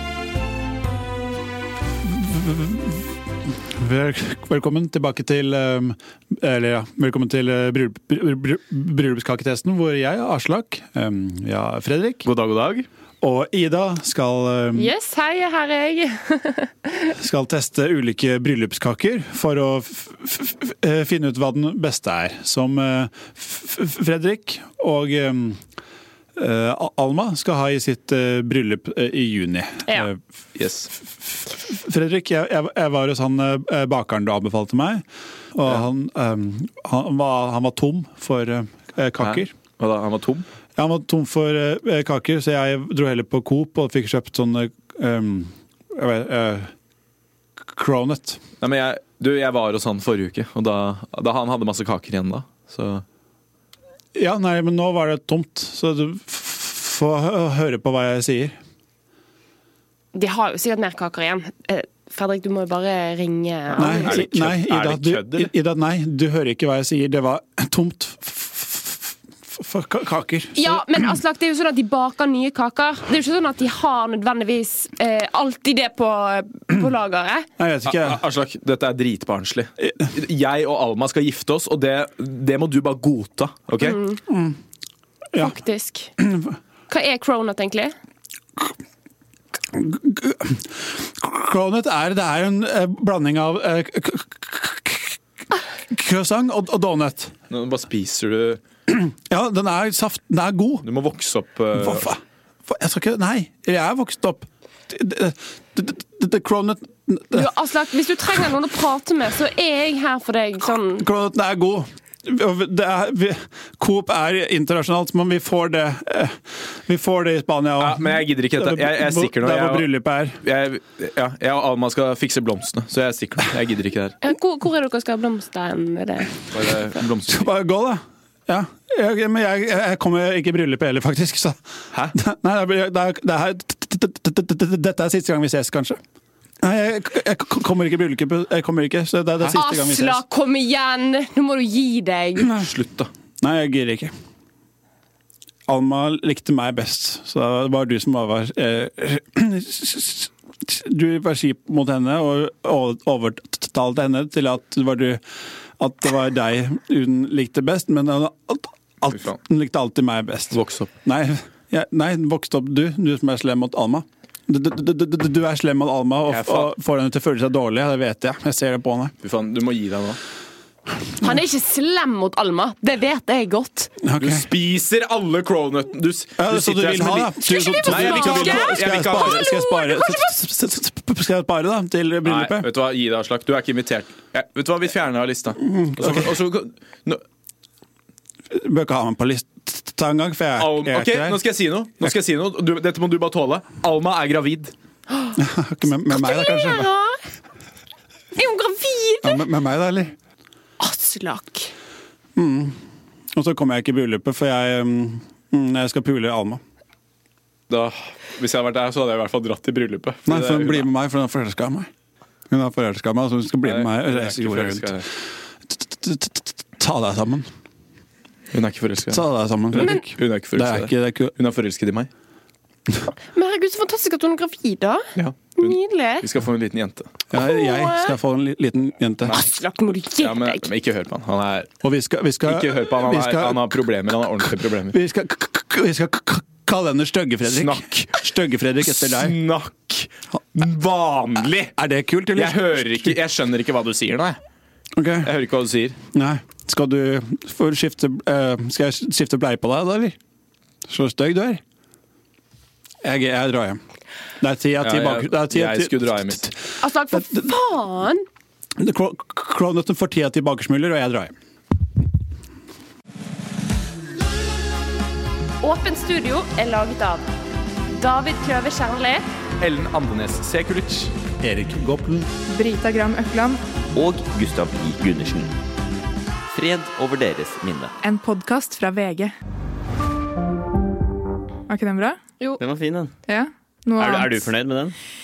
Vel, velkommen tilbake til um, Eller ja, velkommen til uh, bryllup, bry- bry- bryllupskaketesten, hvor jeg, Aslak, um, ja, Fredrik God dag, god dag. og Ida skal, um, Yes, hei, her er jeg. skal teste ulike bryllupskaker for å f f f eh, finne ut hva den beste er. Som eh, f f Fredrik og um, eh, Al- Alma skal ha i sitt eh, bryllup eh, i juni. Ja. Eh, Yes. Fredrik, jeg, jeg, jeg var hos han eh, bakeren du anbefalte meg. Og han, eh, han, var, han var tom for eh, kaker. Hæ? Hva da? Han var tom? Ja, Han var tom for eh, kaker, så jeg dro heller på Coop og fikk kjøpt sånne um, jeg vet, eh, Cronut. Nei, men jeg, du, jeg var hos han forrige uke, og da, da han hadde masse kaker igjen da. Så Ja, nei, men nå var det tomt, så du f- f- får hø- høre på hva jeg sier. De har jo sikkert mer kaker igjen. Eh, Fredrik, du må jo bare ringe Nei, Er det kødd? nei, Ida, Er det du, kødd, eller? Ida, nei, du hører ikke hva jeg sier. Det var tomt f- f- f- for ka- kaker. Så- Ja, men Aslak, det er jo sånn at de baker nye kaker. Det er jo ikke sånn at de har nødvendigvis eh, alltid det på, eh, på lageret. Nei, jeg vet ikke. A- A- Aslak, dette er dritbarnslig. Jeg og Alma skal gifte oss, og det, det må du bare godta. ok? Ja. Faktisk. Hva er cronut, egentlig? Cronut er, det er en eh, blanding av eh, k- k- k- k- croissant og, og donut. Nå bare spiser du Ja, den er saft, den er god. Du må vokse opp eh, Hva fa- hva- Jeg skal ikke Nei, jeg er vokst opp. Det- det- det- det- det- Cronut Du, det- Aslak, hvis du trenger noen å prate med, så er jeg her for deg. Sånn. Cronuten er god. Det er, vi, Coop er internasjonalt, men vi får det eh, Vi får det i Spania Ja, òg. men jeg gidder ikke dette. Jeg, jeg er sikker nå. Der hvor Jeg, bryllupet er. jeg, ja, jeg og Alma skal fikse blomstene, så jeg er sikker nå. Jeg gidder ikke det her. Eh, Hvor, hvor er dere skal ha blomster? Er det? Bare blomster. Bare gå, da. Ja. Jeg, men jeg, jeg kommer ikke i bryllupet heller, faktisk. Så. Hæ? Nei, det blir- det er, det er, dette er siste gang vi ses, kanskje. Nei, jeg, jeg kommer ikke i bryllupet. Jeg kommer ikke, så det er det siste gang vi ses. Aslak, kom igjen! Nå må du gi deg. Slutt, da. Nei, jeg gidder ikke. Alma likte meg best, så det var du som var eh, Du var kjip mot henne og o- overtalte henne til at det var du At det var deg hun likte best, men hun- alt, Fy faen. alt, hun likte alltid meg best. Vokse opp. Nei, jeg, nei vokste opp du, du som er slem mot Alma. Du, du, du, du, du er slem mot Alma og, Jeg er faen- og får henne til å føle seg dårlig, det vet jeg. Jeg ser det på henne. Fy faen, du må gi deg nå. Han er ikke slem mot Alma. Det vet jeg godt. Ok. Du spiser alle crownutene. Du, s- Ja, så du sitter her vil som ha, en da? liten- Du- så- vi få Nei, jeg vil ikke ha smake? bil. Skal jeg spare, skal jeg spare, skal jeg spare da, til Nei, bryllupet? vet du hva, gi deg Aslak. Du er ikke invitert. Ja, vet du hva, vi fjerner av lista. Mm. Og så, og så, nå, Bør ikke ha meg på lista engang, for jeg Alma, er ok, ikke nå skal jeg si noe. Nå skal jeg si noe. Du, dette må du bare tåle. Alma er gravid. Har ikke med, med meg, da, kanskje? Ja. Er hun gravid? Ja, med, med meg, da, eller? Aslak. Og så kommer jeg ikke i bryllupet, for jeg, um, mm, jeg skal pule Alma. Da, hvis jeg hadde vært der, så hadde jeg i hvert fall dratt til bryllupet. Nei, Det for er- hun blir med meg, for hun er forelska i meg. Hun er forelska i meg, så hun skal bli med meg og Nei, reise hun er jorda ikke forelska i rundt. deg. T- t- t- t- Ta deg sammen. Hun er ikke forelska. i Ta deg. deg sammen, Fredrik. Hun er ikke Det er forelska. i ikke, deg. det er ikke Hun er forelsket i meg. Men herregud, så fantastisk at hun er gravid, da. Ja. Hun, vi Nydelig. skal få en liten jente. jeg, jeg skal få en li- liten jente. Aslak, må du gi Ja, men, deg. men ikke hør på han. Han er Og vi skal, vi skal, Ikke hør på han, han, vi er, skal- han har problemer. Han har ordentlige problemer. Vi skal, k- k- k- vi skal k- k- kalle henne Stygge-Fredrik. Snakk. Stygge-Fredrik etter deg. Snakk vanlig! Er det kult, eller? Jeg hører ikke, jeg skjønner ikke hva du sier nå. Jeg Jeg Ok, hører ikke hva du sier. Nei. Skal du får skifte eh, Skal jeg skifte bleie på deg, da, eller? Så stygg du er. Jeg, jeg drar hjem. Det er ti av ti Ja, bak... jeg- det er ti av jeg ti- skulle dra hjem, mitt. Aslak, Altså, for faen! Det- Kro- Kronheten får ti av ti bakersmuler, og jeg drar hjem. Åpent studio er laget av David Kløve Kjernli. Ellen Andenes Sekulic. Erik Goplen. Brita Gram Økland, og Gustav I. Gundersen. Fred over deres minne. en podkast fra VG. Var ikke den bra? Den var fin, den. Ja. Noe Er du, er annet. du fornøyd med den?